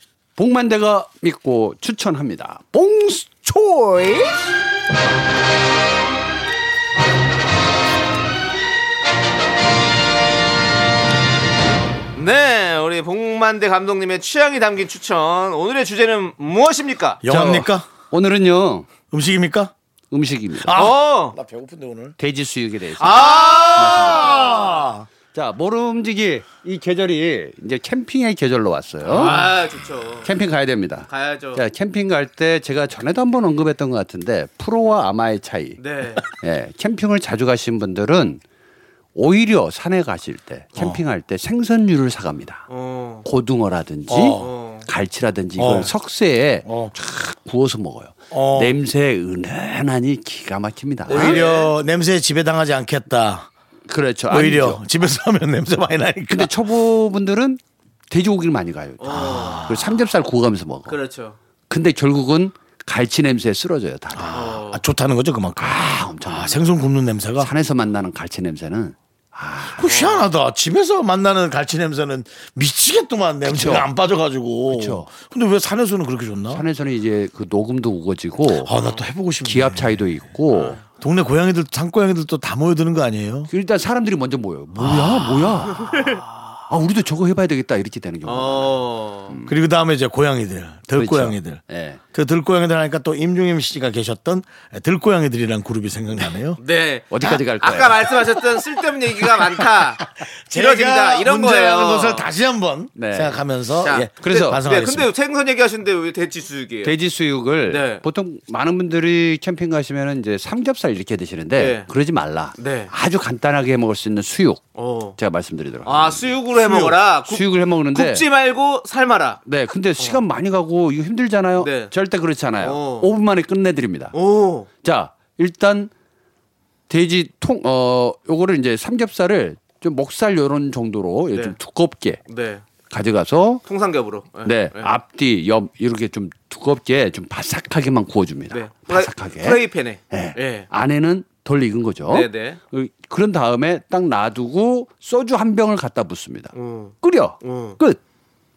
복만대가 믿고 추천합니다. 봉스 초이. 네, 우리 복만대 감독님의 취향이 담긴 추천. 오늘의 주제는 무엇입니까? 영화입니까? 오늘은요. 음식입니까? 음식입니다. 아, 어. 나 배고픈데 오늘. 돼지 수육에 아. 대해서. 아. 자, 모름지기 이 계절이 이제 캠핑의 계절로 왔어요. 아, 좋죠. 캠핑 가야 됩니다. 가야죠. 자, 예, 캠핑 갈 때 제가 전에도 한번 언급했던 것 같은데 프로와 아마의 차이. 네. 예, 캠핑을 자주 가신 분들은 오히려 산에 가실 때 캠핑할 때 생선류를 사갑니다. 어. 고등어라든지 어. 갈치라든지 어. 이걸 석쇠에 어. 구워서 먹어요. 어. 냄새 은은하니 기가 막힙니다. 오히려 냄새에 지배당하지 않겠다. 그렇죠. 오히려 예. 아니죠. 집에서 하면 냄새 많이 나니까. 근데 초보분들은 돼지고기를 많이 가요. 어. 그리고 삼겹살 구워가면서 먹어. 그렇죠. 근데 결국은 갈치 냄새에 쓰러져요. 다. 아, 좋다는 거죠 그만큼. 아, 생선 굽는 냄새가. 아. 산에서 만나는 갈치 냄새는 그 희한하다. 집에서 만나는 갈치 냄새는 미치겠더만 냄새가 안 빠져가지고. 그쵸. 근데 왜 산에서는 그렇게 좋나? 산에서는 이제 그 녹음도 우거지고 아, 나 또 해보고 싶네. 기압 차이도 있고 아. 동네 고양이들, 산고양이들도 다 모여드는 거 아니에요? 일단 사람들이 먼저 모여요. 뭐야, 뭐야. 아, 우리도 저거 해봐야 되겠다 이렇게 되는 경우. 어. 그리고 다음에 이제 고양이들, 들고양이들. 예. 그 들고양이들 하니까 또 임종임 씨가 계셨던 들고양이들이라는 그룹이 생각나네요. 네. 음, 어디까지 갈 거예요? 아까 말씀하셨던 쓸데없는 얘기가 많다. 길어진다. 이런 문제라는 거예요. 것을 다시 한번 네. 생각하면서 자, 예, 그래서 네, 반성하겠습니다. 근데 생선 얘기하시는데 왜 돼지 수육이에요? 돼지 수육을 네. 보통 많은 분들이 캠핑 가시면 이제 삼겹살 이렇게 드시는데 네. 그러지 말라. 네. 아주 간단하게 해 먹을 수 있는 수육 어. 제가 말씀드리도록. 요 아 수육으로 해 먹어라. 국- 수육을 해 먹는데 굽지 말고 삶아라. 네, 근데 시간 많이 가고 이거 힘들잖아요. 네. 절대 그렇지 않아요. 어. 5분 만에 끝내드립니다. 오. 자, 일단 돼지 통, 어, 요거를 이제 삼겹살을 좀 목살 요런 정도로 네. 좀 두껍게 네. 가져가서 통삼겹으로. 예. 네, 앞뒤, 옆 이렇게 좀 두껍게 좀 바삭하게만 구워줍니다. 네. 바삭하게. 프라이팬에. 네. 네. 안에는 덜 익은 거죠. 네, 네. 어, 그런 다음에 딱 놔두고 소주 한 병을 갖다 붓습니다. 음. 끓여. 음. 끝.